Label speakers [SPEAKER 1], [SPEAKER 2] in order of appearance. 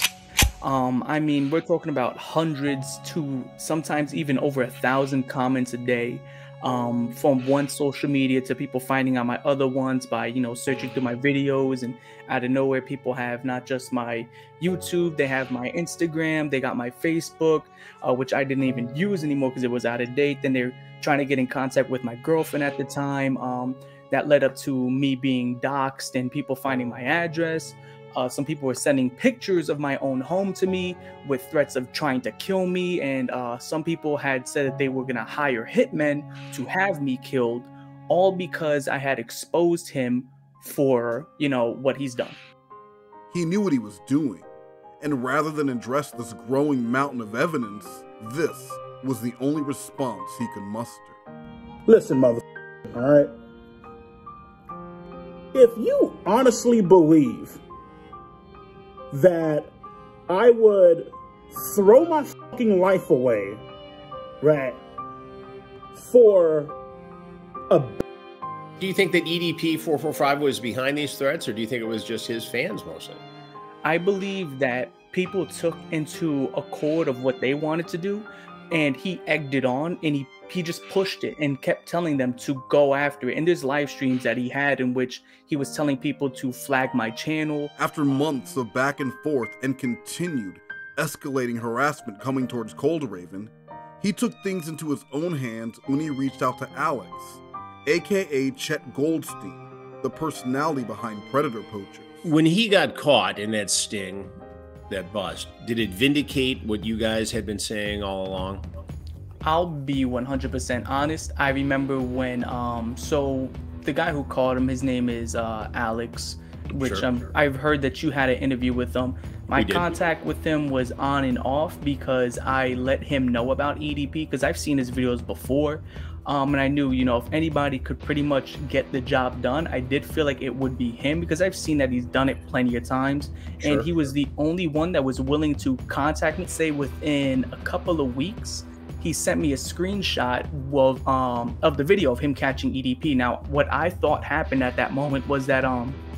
[SPEAKER 1] Um, I mean, we're talking about hundreds to sometimes even over a thousand comments a day um, from one social media to people finding out my other ones by you know searching through my videos. And out of nowhere people have not just my youtube they have my instagram they got my facebook uh, which i didn't even use anymore because it was out of date. Then they're trying to get in contact with my girlfriend at the time um, that led up to me being doxxed and people finding my address uh, some people were sending pictures of my own home to me with threats of trying to kill me. And uh, some people had said that they were going to hire hitmen to have me killed, all because I had exposed him for, you know, what he's done.
[SPEAKER 2] He knew what he was doing. And rather than address this growing mountain of evidence, this was the only response he could muster.
[SPEAKER 3] Listen, mother, all right? If you honestly believe that I would throw my fucking life away, right, for a.
[SPEAKER 4] Do you think that EDP 445 was behind these threats, or do you think it was just his fans mostly?
[SPEAKER 1] I believe that people took into accord of what they wanted to do, and he egged it on, and he he just pushed it and kept telling them to go after it. And there's live streams that he had in which he was telling people to flag my channel.
[SPEAKER 2] After months of back and forth and continued escalating harassment coming towards Cold Raven, he took things into his own hands when he reached out to Alex, aka Chet Goldstein, the personality behind Predator Poachers.
[SPEAKER 4] When he got caught in that sting, that bust, did it vindicate what you guys had been saying all along?
[SPEAKER 1] I'll be 100% honest. I remember when, um, so the guy who called him, his name is uh, Alex, which sure. um, I've heard that you had an interview with him. My contact with him was on and off because I let him know about EDP because I've seen his videos before. Um, and I knew, you know, if anybody could pretty much get the job done, I did feel like it would be him because I've seen that he's done it plenty of times. Sure. And he was the only one that was willing to contact me, say within a couple of weeks he sent me a screenshot of um of the video of him catching EDP. Now, what I thought happened at that moment was that um